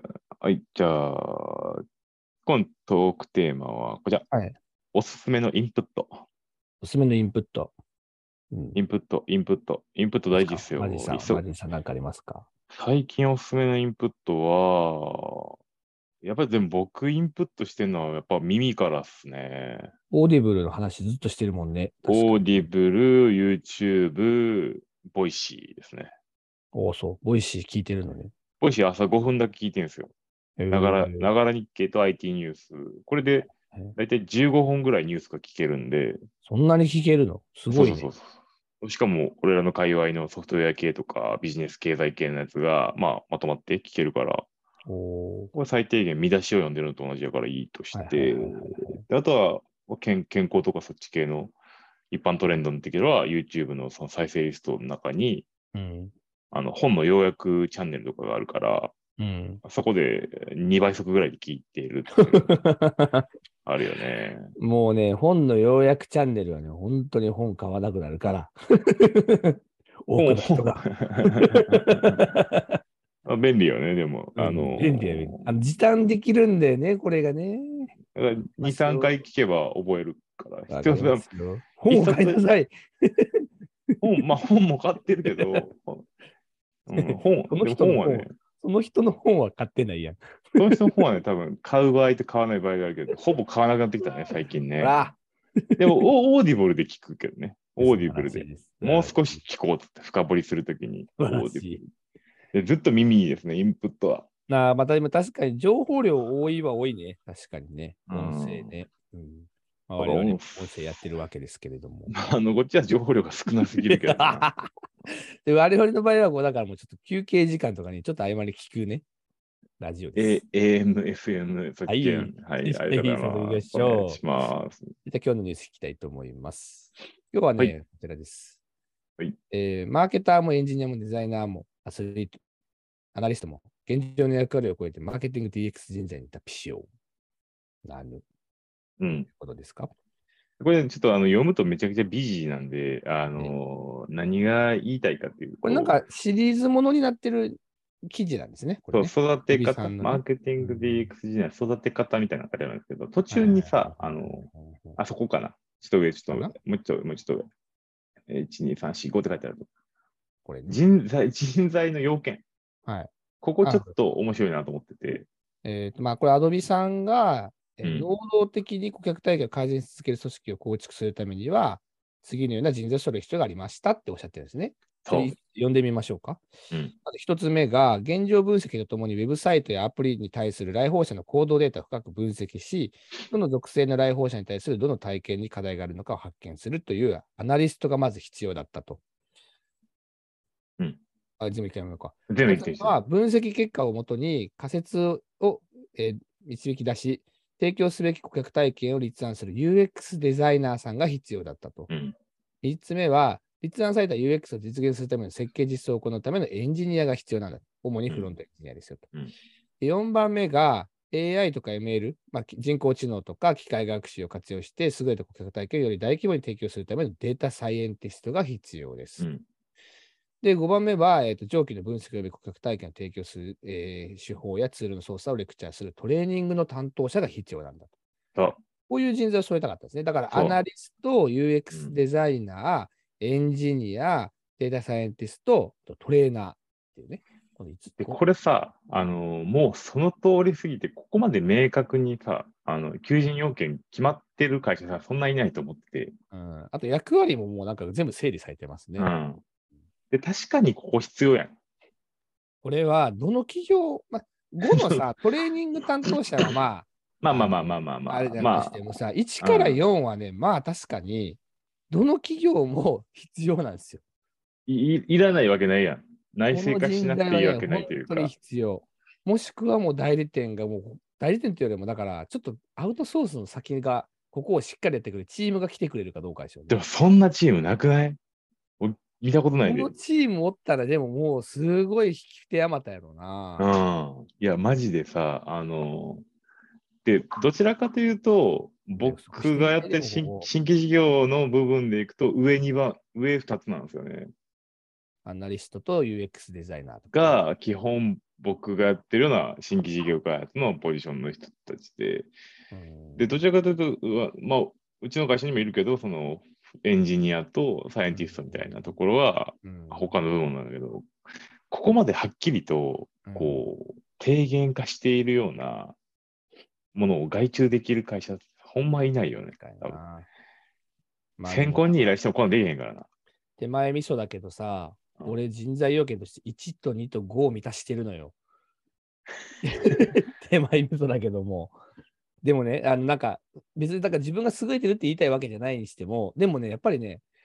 はい、じゃあ、今トークテーマはこちら。はいおすすめのインプット。おすすめのインプット。うんインプット、インプット。インプット大事ですよ。マジさん、急ぐマジさん何かありますか最近おすすめのインプットは、やっぱりでも僕インプットしてるのはやっぱ耳からっすね。オーディブルの話ずっとしてるもんね。確かオーディブル、YouTube、ボイシーですね。おお、そう。ボイシー聞いてるのね。ボイシー朝5分だけ聞いてるんですよ。へーながら、ながら日経と IT ニュース。これでへー、だいたい15本ぐらいニュースが聞けるんで、そんなに聞けるのすごいそね。うそうそうそう。しかも、俺らの界隈のソフトウェア系とか、ビジネス経済系のやつが、まあ、まとまって聞けるから、おーこれ最低限見出しを読んでるのと同じだからいいとしはいてはいはいはい、であとは健健康とかそっち系の一般トレンドの時は、YouTube のその再生リストの中に、うん。あの本の要約チャンネルとかがあるから、うん。そこで2倍速ぐらいで聞いてるっていうあるよね。 もうね、本の要約チャンネルはね、本当に本買わなくな るから。 多くの人が。あ便利よね、でも。あの、便利や便利あの時短できるんだよね、これがね。だから2、3回聞けば覚えるから。必要わかりますよ本を買いなさい。本、まあ本も買ってるけど、 うん、本、この人でもの本はね、その人の本は買ってないやん。その人の本はね、多分買う場合と買わない場合があるけど、ほぼ買わなくなってきたね、最近ね。あでも、オオーディブルで聞くけど ね。オーディブルで。。もう少しし聞こうって深掘りするときに。素オ晴らーしディい。ブルでずっと耳にですね、インプットは。なあ、また今確かに情報量多いは多いね。確かにね。うん音声ね。うん。まあ、だ我から々音も音声やってるわけですけれ ども。あの、こっちは情報量が少なすぎるけど な。で我々の場合はこう、だからもうちょっと休憩時間とかにちょっと合間に聞くね。ラジオです。 A、AM、FM、さっきのはい、ありがとうございます。ぜひぜひお願いします。じゃあ今日のニュース聞きたいと思います。今日はね、はいこちらです、はいえーマーケターもエンジニアもデザイナーもアスリート、アナリストも現状の役割を超えてマーケティング DX 人材に脱皮しよう。なるうん。ほどですかこれ、ちょっとあの読むとめちゃくちゃビジーなんで、あの、何が言いたいかっていうと。これなんかシリーズものになってる記事なんですね。こそれう、ね育て指方、さんのねマーケティング DX 時代、育て方みたいなのが書いてあるんですけど、途中にさ、あの、、あそこかな。ちょっと上、ちょっかと上、もうちょっと上、もうちょっと上。1、2、3、4、5って書いてあると。これね、人材、人材の要件。はい。ここちょっと面白いなと思ってて。えーとまあ、これ、アドビさんが、えーうん能動的に顧客体験を改善し続ける組織を構築するためには、次のような人材を処理必要がありましたっておっしゃってるんですね。そそうれ。読んでみましょうか。うんまず一つ目が、現状分析とともにウェブサイトやアプリに対する来訪者の行動データを深く分析し、どの属性の来訪者に対するどの体験に課題があるのかを発見するというアナリストがまず必要だったと。うん。あ、全部一回やめようか。全部言二ってつき目は分析結果をもとに仮説を、えー導き出し、提供すべき顧客体験を立案する UX デザイナーさんが必要だったと。うん3つ目は、立案された UX を実現するための設計実装を行うためのエンジニアが必要なんだ。主にフロントエンジニアですよと。うんうんで4番目が、AI とか ML、まあ、き人工知能とか機械学習を活用して、優れた顧客体験をより大規模に提供するためのデータサイエンティストが必要です。うん。で、5番目は、えーと長期の分析及び顧客体験を提供する、えー手法やツールの操作をレクチャーするトレーニングの担当者が必要なんだと。そう。こういう人材を添えたかったですね。だから、そうアナリスト、う UX んデザイナー、エンジニア、データサイエンティスト、トレーナーっていうね。この5つで、これさ、あの、もうその通りすぎて、ここまで明確にさ、あの、求人要件決まってる会社さ、そんないないと思ってて、うん、あと、役割ももうなんか全部整理されてますね。うん。で、確かにここ必要やん。これは、どの企業、まあ、5のさ、トレーニング担当者はまあ、まあまあまあまあまあまあ、あれだまとあして、もさ、1からうん4はね、まあ確かに、どの企業も必要なんですよ。いいいらないわけないやん。内こ製の化し人な材くはていいねわけないというか。本当に必要。もしくはもう代理店がもう、代理店というよりも、だから、ちょっとアウトソースの先が、ここをしっかりやってくれるチームが来てくれるかどうかでしょうね。でも、そんなチームなくない俺見たことないこで。うのん。チームおったら、でももう、すごい引き手あまたやろうな。いや、マジでさ、あの、で、どちらかというと、僕がやってる新新規事業の部分でいくと、上2番、上2つなんですよね。アナリストと UX デザイナーとか。が、基本僕がやってるような新規事業開発のポジションの人たちで、うんで、どちらかというと、うわまあ、うちの会社にもいるけど、その、エンジニアとサイエンティストみたいなところは、うん他の部分なんだけど、ここまではっきりと、こう、低減化しているようなものを外注できる会社、ほんまいないよねみ。たい多分な。先行に依頼してもこんなんできへんからな。手前味噌だけどさ、うん俺人材要件として1と2と5を満たしてるの よ。手前味噌だけども。でもね、あのなんか別にだから自分が優れてるって言いたいわけじゃないにしても、でもね、やっぱりね、